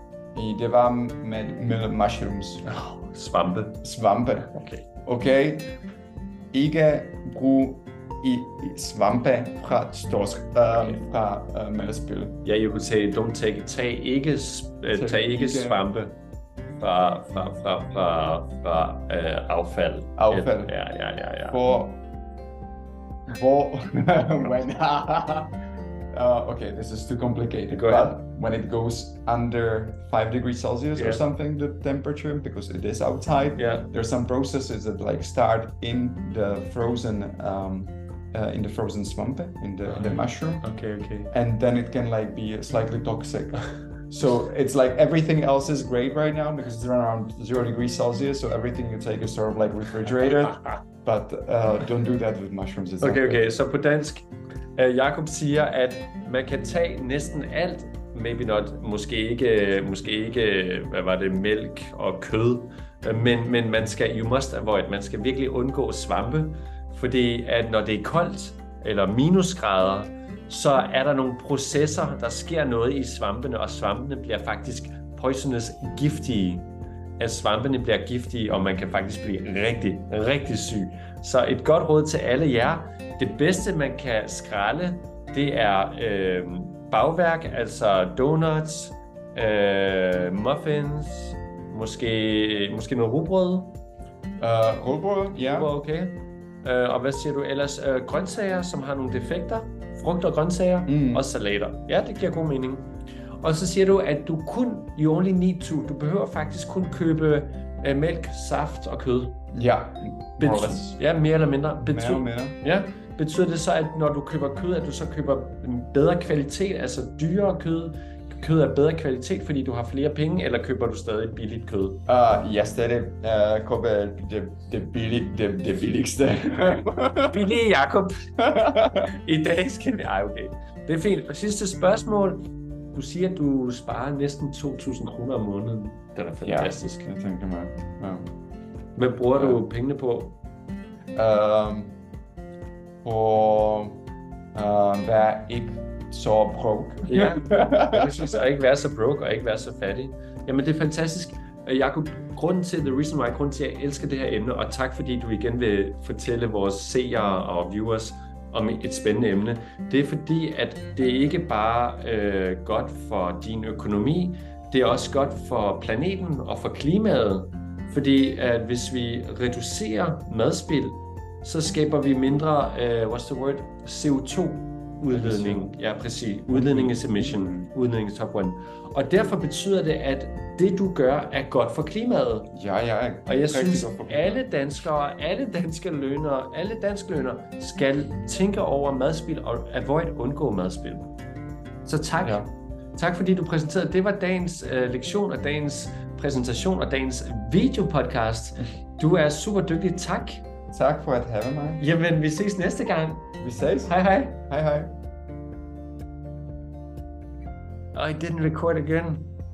I, det var med, med mushrooms Oh, svampe. svampe Okay. okay ikke brug i, i svampe fra storsk uh, Okay. fra uh, madspil Ja, jeg kunne sige, don't take, tag ikke, s- øh, Tag tag ikke ikke- svampe fra, fra, fra, fra, fra øh, affald. Affald. Ja, ja, ja, ja. hvor hvor when uh, okay this is too complicated Go but ahead. when it goes under 5 degrees celsius Yeah. or something the temperature because it is outside Ja, there's some processes that like start in the frozen um, uh, in the frozen swamp in the, Mm-hmm. in the mushroom okay, okay. and then it can like be slightly toxic so it's like everything else is great right now because it's around zero degrees celsius so everything you take is sort of like refrigerated but uh, don't do that with mushrooms. It's not Okay, good. okay, så på dansk. Øh, Jakob siger, at man kan tage næsten alt, maybe not, måske ikke, måske ikke øh, hvad var det, mælk og kød, øh, men, men man skal, you must avoid, man skal virkelig undgå svampe, fordi at når det er koldt, eller minusgrader, så er der nogle processer, der sker noget i svampene, og svampene bliver faktisk poisonous giftige at svampene bliver giftige, og man kan faktisk blive rigtig, rigtig syg. Så et godt råd til alle jer. Det bedste, man kan skralde, det er øh, bagværk, altså donuts, øh, muffins, måske, måske noget rugbrød. Uh, rugbrød, ja. Rugbrød, okay. Øh, og hvad siger du ellers? Øh, grøntsager, som har nogle defekter. frugter og grøntsager Mm. mm. og salater. Ja, det giver god mening. Og så siger du, at du kun, you only need to, du behøver faktisk kun købe øh, mælk, saft og kød. Ja, more or Bety- less. ja, mere eller mindre. Mere og Bety- mere. ja. Betyder det så, at når du køber kød, at du så køber en bedre kvalitet, altså dyrere kød? Kød er bedre kvalitet, fordi du har flere penge, eller køber du stadig billigt kød? Uh, jeg stadig uh, køber det, det, billig, det, det billigste. Billig, Jakob. I dag skal vi... Ej, okay. Det er fint. Og sidste spørgsmål. Du siger, at du sparer næsten 2.000 kroner om måneden. Det er da fantastisk. Ja. jeg tænker mig. Ja. Hvad bruger du pengene på? Um, og uh, vær ikke så broke. Ja, jeg synes at ikke være så broke og ikke være så fattig. Jamen det er fantastisk. Øh, Jakob, grunden til, the reason why, grunden til, at jeg elsker det her emne, og tak fordi du igen vil fortælle vores seere og viewers om et spændende emne, det er fordi, at det ikke bare øh, godt for din økonomi, det er også godt for planeten og for klimaet, fordi at hvis vi reducerer madspild, så skaber vi mindre, uh, what's the word, CO2-udledning. Ja, præcis. Udledning is emission. Udledning is top one. Og derfor betyder det, at det du gør, er godt for klimaet. ja, ja. Og jeg rigtig synes, godt for- alle danskere, alle danske lønere, alle danske lønere skal tænke over madspil og avoid undgå madspil. Så tak. Ja. Ja. Tak fordi du præsenterede. Det var dagens øh, lektion og dagens præsentation og dagens videopodcast. Du er super dygtig. Tak. Tak for at have mig. Jamen, vi ses næste gang. Vi ses. Hej hej. Hej, hej. I didn't record again.